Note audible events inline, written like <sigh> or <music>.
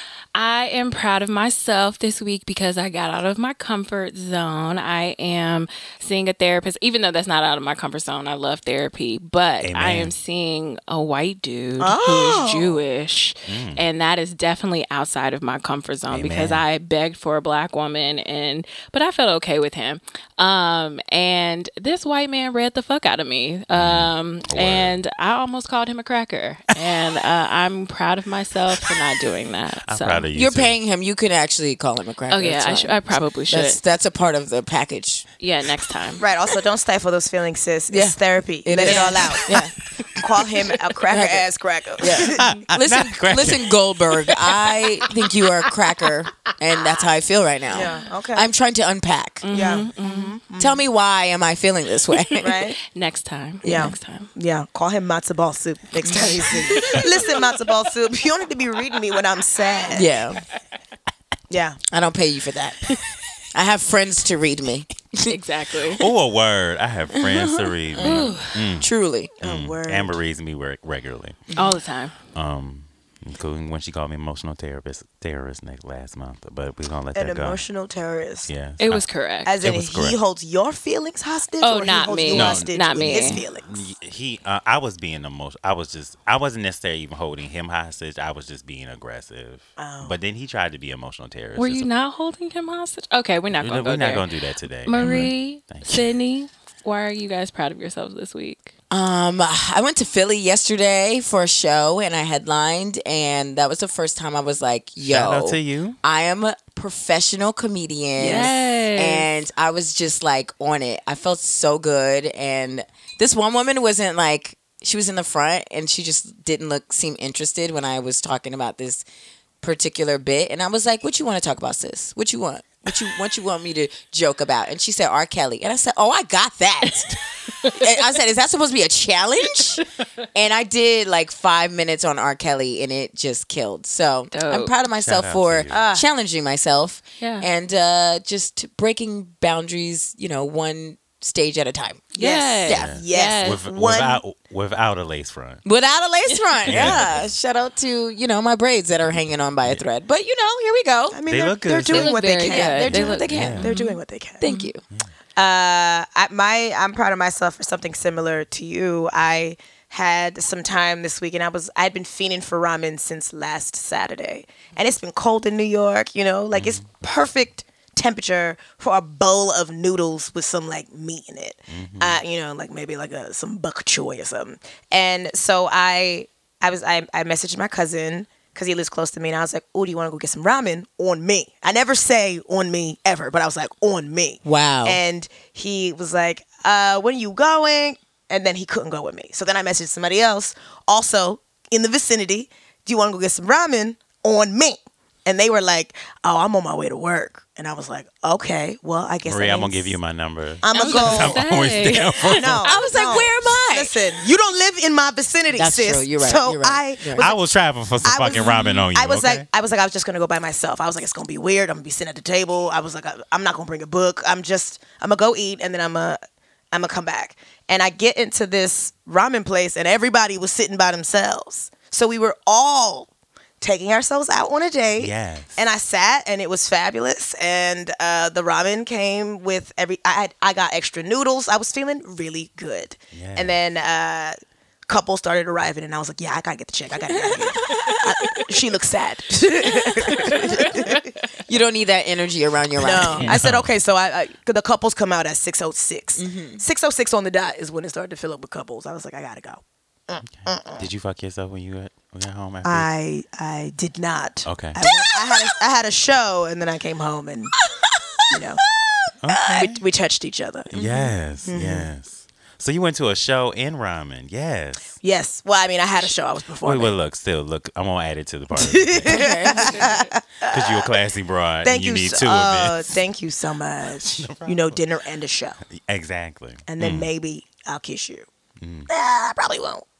I am proud of myself this week because I got out of my comfort zone. I am seeing a therapist, even though that's not out of my comfort zone. I love therapy, but I Amen. am seeing a white dude Oh. who's Jewish, and that is definitely outside of my comfort zone because I begged for a black woman, and but I felt okay with him. Um, and this white man read the fuck out of me. Um, and I almost called him a cracker, and uh, I'm proud of myself for not doing that. I'm so. proud of you. You're too. paying him. You can actually call him a cracker. Oh yeah, It's I, fine. sh- I probably should. That's that's a part of the package. yeah, next time. Right. Also, don't stifle those feelings, sis. Yeah. It's therapy. It Let is. it all out. Yeah. <laughs> Call him a cracker ass cracker. <laughs> Yeah. <laughs> listen, Not cracker. listen, Goldberg. I think you are a cracker, and that's how I feel right now. Yeah, Mm-hmm. okay. I'm mm-hmm, trying to unpack. Yeah. Tell me why am I feeling this way? <laughs> Right. mm-hmm. Next time. Yeah. Next time. <laughs> Yeah, call him matzo ball soup next time you see. me. <laughs> Listen, matzo ball soup, you don't need to be reading me when I'm <laughs> sad. yeah. Yeah. I don't pay you for that. I have friends to read me. Exactly. Oh, a word. I have friends to <laughs> read me. Mm, Truly. A word. Amber reads me re- regularly, All the time. um, including when she called me emotional therapist terrorist like last month. But we're gonna let An that go. emotional terrorist. Yeah, It was correct. As in, was he correct. holds your feelings hostage. Oh, or he not holds me. You No, hostage not with me. His feelings. he. Uh, I was being emotional. I was just. I wasn't necessarily even holding him hostage. I was just being aggressive. Oh. But then he tried to be emotional terrorist. Were It's you a- not holding him hostage? Okay, we're not We're going to not go there. gonna do that today. Amber. Marie, Thank you. Sydney, why are you guys proud of yourselves this week? Um, I went to Philly yesterday for a show and I headlined, and that was the first time I was like, yo. Shout out to you. I am a professional comedian. Yes. And I was just like on it. I felt so good. And this one woman wasn't like, she was in the front and she just didn't look, seem interested when I was talking about this particular bit. And I was like, what you want to talk about, sis? What you want? What you, what you want me to joke about? And she said, R. Kelly. And I said, oh, I got <laughs> that. And I said, "Is that supposed to be a challenge?" and I did like five minutes on R. Kelly, and it just killed. So Dope. I'm proud of myself out for to you. uh, challenging myself Uh-huh. Yeah. and uh, just breaking boundaries. You know, one stage at a time. Yes. Yeah. Yes. With, One- without without a lace front. Without a lace front, Yeah. yeah. Shout out to you know my braids that are hanging on by a thread, but you know here we go. I mean, They are look good, they're sis. They doing look what they very can. good. They They're look- doing Mm-hmm. what they can. yeah. They're doing what they can. Thank you. uh, I, my I'm proud of myself for something similar to you. I had some time this week, and I was I'd been fiending for ramen since last Saturday, and it's been cold in New York. You know, like it's perfect temperature for a bowl of noodles with some like meat in it. Uh, you know, like maybe like a some bok choy or something. And so I I was I, I messaged my cousin because he lives close to me, and I was like, "Oh, do you want to go get some ramen on me?" I never say on me ever, but I was like, "On me." Wow. And he was like, uh, when are you going? And then he couldn't go with me. So then I messaged somebody else, also in the vicinity, do you want to go get some ramen on me? And they were like, oh, I'm on my way to work. And I was like, okay, well, I guess Marie, I'm gonna give you my number. I'm I gonna was go. <laughs> gonna I'm always Hey. down for <laughs> No, I was like, no. where am I? Listen, you don't live in my vicinity, That's sis. true. You're right. So You're right. I You're was I will travel for some I was- fucking ramen on you. I was okay? like, I was like, I was just gonna go by myself. I was like, it's gonna be weird. I'm gonna be sitting at the table. I was like, I, I'm not gonna bring a book. I'm just, I'm gonna go eat, and then I'm gonna, I'm gonna come back. And I get into this ramen place, and everybody was sitting by themselves. So we were all taking ourselves out on a date. Yes. And I sat, and it was fabulous. And uh, the ramen came with every. I had, I got extra noodles. I was feeling really good. Yeah. And then. Uh, couple started arriving, and I was like, "Yeah, I gotta get the check. I gotta." Get out of here." I- she <laughs> looks sad. You don't need that energy around your no, ramen. Um, I said, "Okay, so I, I the couples come out at six oh six. Mm-hmm. Six oh six on the dot is when it started to fill up with couples. I was like, I gotta go. Did you fuck yourself when you got, when you got home after? uh-uh. I I did not. Okay. I, went- I had a, I had a show, and then I came home, and you know, <laughs> Okay. we touched each other. Yes, Mm-hmm. yes. So you went to a show in ramen. Yes. Yes. Well, I mean, I had a show. I was Wait, performing. well, look, still, look, I'm going to add it to the party. Because you're a classy broad. Thank and you. need so, two oh, of thank you <laughs> so much. you know, dinner and a show, it. Exactly. and then maybe I'll kiss you. Mm. Ah, I probably won't.